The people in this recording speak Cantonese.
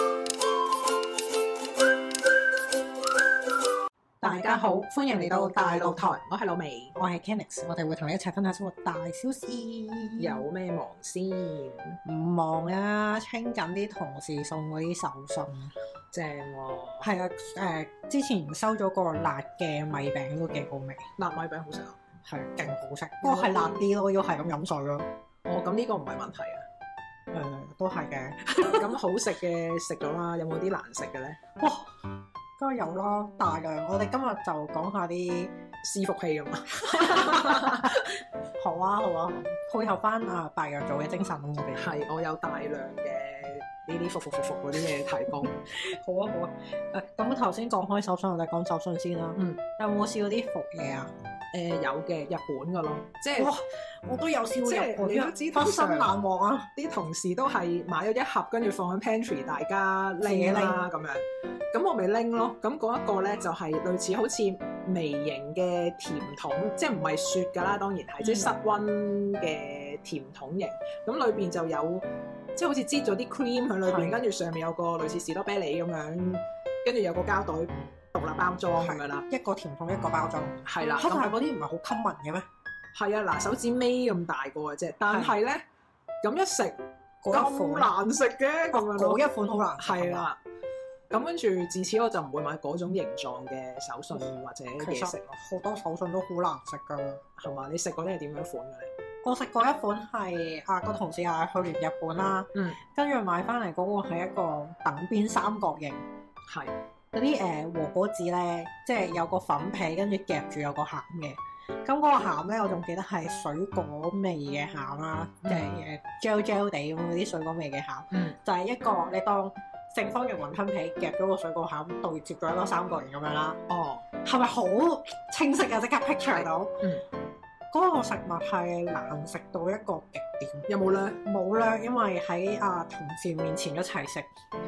大家好歡迎嚟到大露台，我係老味，我係 Kenix，我哋會同你一齊分享生活大小事。嗯有咩忙先？唔忙啊，清緊啲同事送嗰啲手信。正喎、係啊，誒、之前收咗個辣嘅米餅都幾好味，辣米餅好食啊！係勁好食。不過係辣啲咯，要係咁飲水咯。哦，咁呢個唔係問題 啊。誒、都係嘅。咁好食嘅食咗啦，有冇啲難食嘅咧？哇，梗係有啦，大量。我哋今日就講下啲。 伺服器咁啊！好啊，好啊，配合翻啊白羊座嘅精神咯，我哋係，我有大量嘅呢啲服服服服嗰啲嘢提供。好啊，好啊。誒、咁頭先講開手信，我哋講手信先啦。嗯，有冇試過啲服嘢啊？誒有嘅日本嘅咯，即係哇！我都有試過即係日本你都知啊，不生難忘啊！啲同事都係買咗一盒，跟住放喺 pantry，大家嗯拎啦咁樣。咁我咪拎咯。咁嗰一個咧就係、類似好似微型嘅甜筒，即係唔係雪㗎啦，當然係，即係室温嘅甜筒型。咁裏邊就有即係好似擠咗啲 cream 喺裏邊，係跟住上面有個類似士多啤梨咁樣，跟住有個膠袋獨立包裝咁樣啦。一個甜筒一個包裝，係啦，嚇！但咁係嗰啲唔係好 common 嘅咩？係啊，嗱手指尾咁大個嘅啫，但係咧咁一食嗰一咁款，難食嘅咁樣咯嗰。一款好難食啊。係啦，咁跟住自此我就唔會買嗰種形狀嘅手信或者其嘢食實咯，好多手信都好難食㗎。係嘛？你食嗰啲係點樣款嘅咧？我食過一款係啊個同事啊去完日本啦，嗯，跟住買翻嚟嗰個係一個等邊三角形。係嗰啲誒和果子咧，即係嗯有個粉皮，跟住夾住有個餡嘅。咁嗰個餡咧，我仲記得係水果味嘅餡啦，即嗯係誒 gel gel 地咁嗰啲水果味嘅餡，嗯就係一個你當正方形雲吞皮夾咗個水果餡，對接咗一個三角形咁樣啦，哦，係咪好清晰啊？即刻 picture 到，嗯嗰個食物係難食到一個極點，有冇咧？冇量，因為喺啊同事面前一齊食。